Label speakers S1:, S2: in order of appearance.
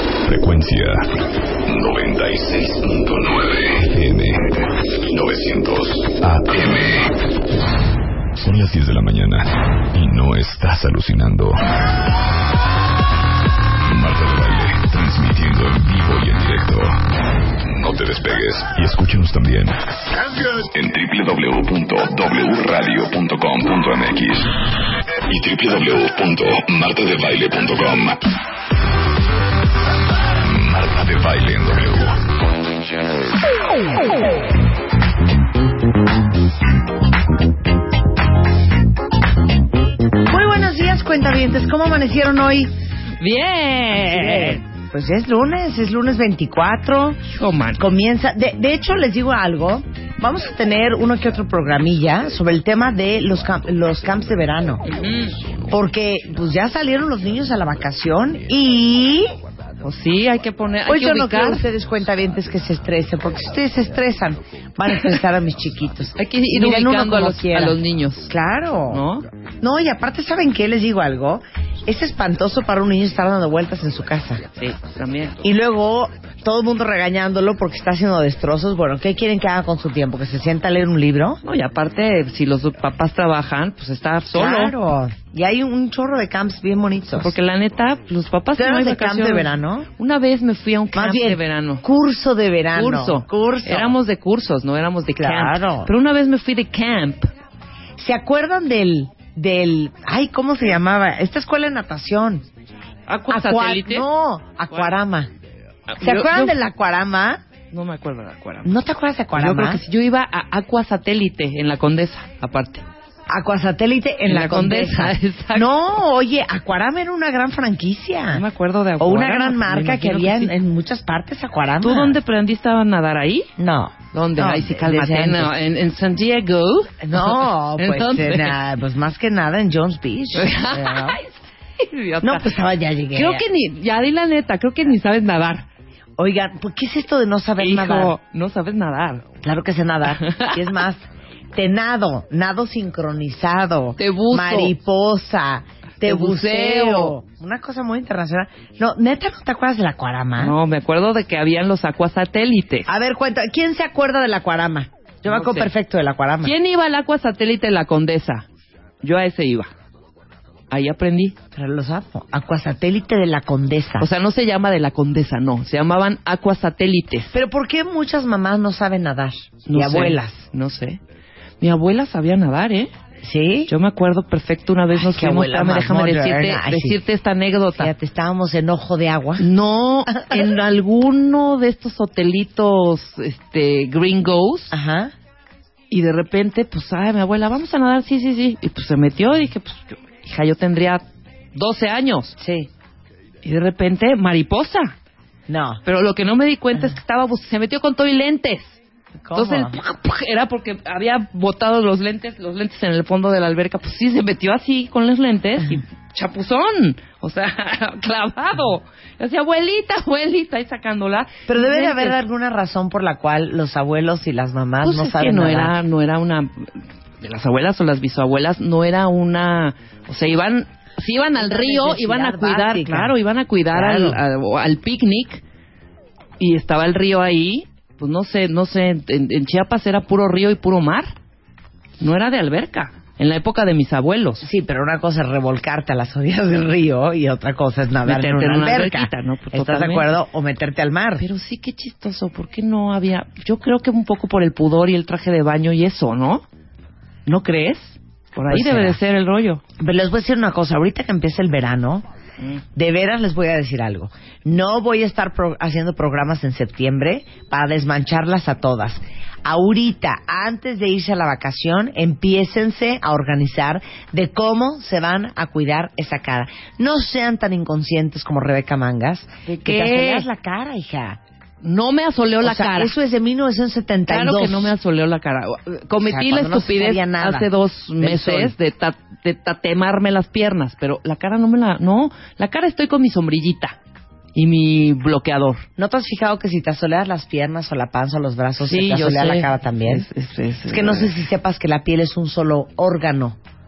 S1: Frecuencia 96.9 FM 900 AM. Son las 10 de la mañana y no estás alucinando. Marta de Baile, transmitiendo en vivo y en directo. No te despegues y escúchanos también en www.wradio.com.mx y www.martadebaile.com. Marta de Baile en W.
S2: Muy buenos días, cuentavientes. ¿Cómo amanecieron hoy?
S3: Bien.
S2: Pues ya es lunes, es lunes 24.
S3: Hijo, man.
S2: Comienza. De, de hecho, les digo algo. Vamos a tener uno que otro programilla sobre el tema de los, camp- los camps de verano.
S3: Mm.
S2: Porque pues ya salieron los niños a la vacación y.
S3: Pues sí, hay que poner, hay
S2: Hoy
S3: que
S2: yo no
S3: ubicar.
S2: quiero que ustedes cuentavientes que se estresen, porque si ustedes se estresan, van a estresar a mis chiquitos.
S3: Hay que ir
S2: Miren, uno
S3: ubicando a
S2: como
S3: los,
S2: quiera.
S3: a los niños.
S2: Claro.
S3: ¿No?
S2: No, y aparte, ¿saben qué? Les digo algo. Es espantoso para un niño estar dando vueltas en su casa.
S3: Sí, también.
S2: Y luego todo el mundo regañándolo porque está haciendo destrozos. Bueno, ¿qué quieren que haga con su tiempo? ¿Que se sienta a leer un libro?
S3: No, y aparte, si los papás trabajan, pues está solo.
S2: Claro. Y hay un chorro de camps bien bonitos.
S3: Porque la neta, los papás
S2: ¿Tú
S3: no hay
S2: eras de camp
S3: vacaciones.
S2: de verano?
S3: Una vez me fui a un
S2: Más
S3: camp
S2: bien,
S3: de verano.
S2: curso de verano.
S3: Curso.
S2: Curso.
S3: Éramos de cursos, no éramos de
S2: Claro.
S3: camp. Pero una vez me fui de camp.
S2: ¿Se acuerdan del, del, ay, ¿cómo se llamaba? Esta escuela de natación.
S3: ¿Aqua
S2: Acua-
S3: satélite?
S2: No, Acuarama.
S3: Ah,
S2: ¿Se
S3: yo-
S2: acuerdan
S3: yo-
S2: del Acuarama?
S3: No me acuerdo de Acuarama.
S2: ¿No te acuerdas de Acuarama?
S3: Yo creo que sí. Yo iba a Aqua Satélite en la Condesa, aparte.
S2: Acuasatélite en,
S3: En
S2: la,
S3: la
S2: Condesa.
S3: Condesa, exacto.
S2: No, oye, Acuarama era una gran franquicia.
S3: No me acuerdo de
S2: Ah. o
S3: Aquarama.
S2: una gran
S3: pero me
S2: marca que
S3: imagino
S2: había
S3: sí.
S2: en, en muchas partes, Acuarama.
S3: ¿Tú dónde aprendiste a nadar ahí?
S2: No.
S3: ¿Dónde?
S2: No,
S3: Ahí sí,
S2: desde
S3: cálmate.
S2: antes.
S3: No, en, en San Diego.
S2: No, pues,
S3: Entonces-
S2: en, ah, pues más que nada en Jones Beach. ¿verdad?
S3: Ay, sí, idiota.
S2: no, pues estaba ya llegué.
S3: Creo que ni, ya di la neta, creo que ni sabes nadar.
S2: Oigan, ¿por ¿qué es esto de no saber
S3: Hijo,
S2: nadar?
S3: no sabes nadar.
S2: Claro que sé nadar. Y es más, te nado, nado sincronizado.
S3: Te buzo.
S2: Mariposa. Te,
S3: Te
S2: buceo.
S3: buceo.
S2: Una cosa muy internacional. No, neta, ¿no te acuerdas de la cuarama?
S3: No, me acuerdo de que habían los acuasatélites.
S2: A ver, cuenta, ¿quién se acuerda de la cuarama? Yo me
S3: No
S2: acuerdo
S3: sé.
S2: perfecto de la cuarama.
S3: ¿Quién iba al acuasatélite en la Condesa? Yo a ese iba. Ahí aprendí.
S2: Pero lo sapo. Acuasatélite de la Condesa.
S3: O sea, no se llama de la Condesa, no. Se llamaban acuasatélites.
S2: Pero ¿por qué muchas mamás no saben nadar?
S3: No
S2: y
S3: sé,
S2: abuelas.
S3: No sé. Mi abuela sabía nadar, ¿eh?
S2: ¿Sí.
S3: Yo me acuerdo perfecto una vez
S2: Ay,
S3: nos
S2: qué
S3: fuimos,
S2: abuela
S3: espérame,
S2: más
S3: déjame
S2: moderna.
S3: decirte,
S2: Ay, sí.
S3: decirte esta anécdota.
S2: Fíjate, estábamos en ojo de agua.
S3: No, en alguno de estos hotelitos este gringos
S2: Ajá.
S3: y de repente pues ay, mi abuela, vamos a nadar, sí, sí, sí. Y pues se metió y dije, pues yo- hija, yo tendría 12 años
S2: Sí.
S3: y de repente mariposa.
S2: No.
S3: Pero lo que no me di cuenta es que estaba bus- se metió con todo y lentes. Entonces
S2: Entonces,
S3: era porque había botado los lentes, los lentes en el fondo de la alberca. Pues sí, se metió así con los lentes y chapuzón, o sea, clavado. Y así, abuelita, abuelita, ahí sacándola.
S2: pero debe de haber
S3: Lentes.
S2: alguna razón por la cual los abuelos y las mamás
S3: Pues
S2: no
S3: es
S2: saben
S3: que no
S2: nadar.
S3: era, no era una de las abuelas o las bisabuelas, no era una, o sea, iban, si iban al
S2: Una
S3: río,
S2: necesidad
S3: iban a cuidar,
S2: básica.
S3: claro, iban a cuidar
S2: Claro.
S3: al, al- o al picnic y estaba el río ahí, pues no sé, no sé, en, en Chiapas era puro río y puro mar, no era de alberca, en la época de mis abuelos.
S2: Sí, pero una cosa es revolcarte a las orillas del río y otra cosa es nadar en
S3: Meterte
S2: una,
S3: en una
S2: alberca.
S3: alberquita, ¿no? Pues,
S2: ¿Estás de
S3: totalmente.
S2: acuerdo? O meterte al mar.
S3: Pero sí, qué chistoso, ¿por qué no había? Yo creo que un poco por el pudor y el traje de baño y eso, ¿no? ¿No crees? Por ahí
S2: Pues
S3: debe
S2: será.
S3: de ser el rollo.
S2: Pero les voy a decir una cosa, ahorita que empieza el verano, de veras les voy a decir algo. No voy a estar pro- haciendo programas en septiembre para desmancharlas a todas. Ahorita, antes de irse a la vacación, empiécense a organizar de cómo se van a cuidar esa cara. No sean tan inconscientes como Rebeca Mangas.
S3: ¿De
S2: Que te
S3: qué?
S2: asoleas la cara, hija.
S3: No me asoleó la
S2: O sea,
S3: cara.
S2: Eso es de 1972.
S3: Claro que no me asoleó la cara. Cometí
S2: O sea,
S3: la
S2: cuando no se
S3: estupidez
S2: sabía nada
S3: hace dos
S2: del sol.
S3: meses de, ta- de tatemarme las piernas, pero la cara no me la... No, la cara estoy con mi sombrillita y mi bloqueador.
S2: ¿No te has fijado que si te asoleas las piernas o la panza o los brazos, se
S3: Sí,
S2: te
S3: yo
S2: asolea
S3: sé.
S2: la cara también?
S3: Es, es- eh, es-
S2: Es que no sé si sepas que la piel es un solo órgano,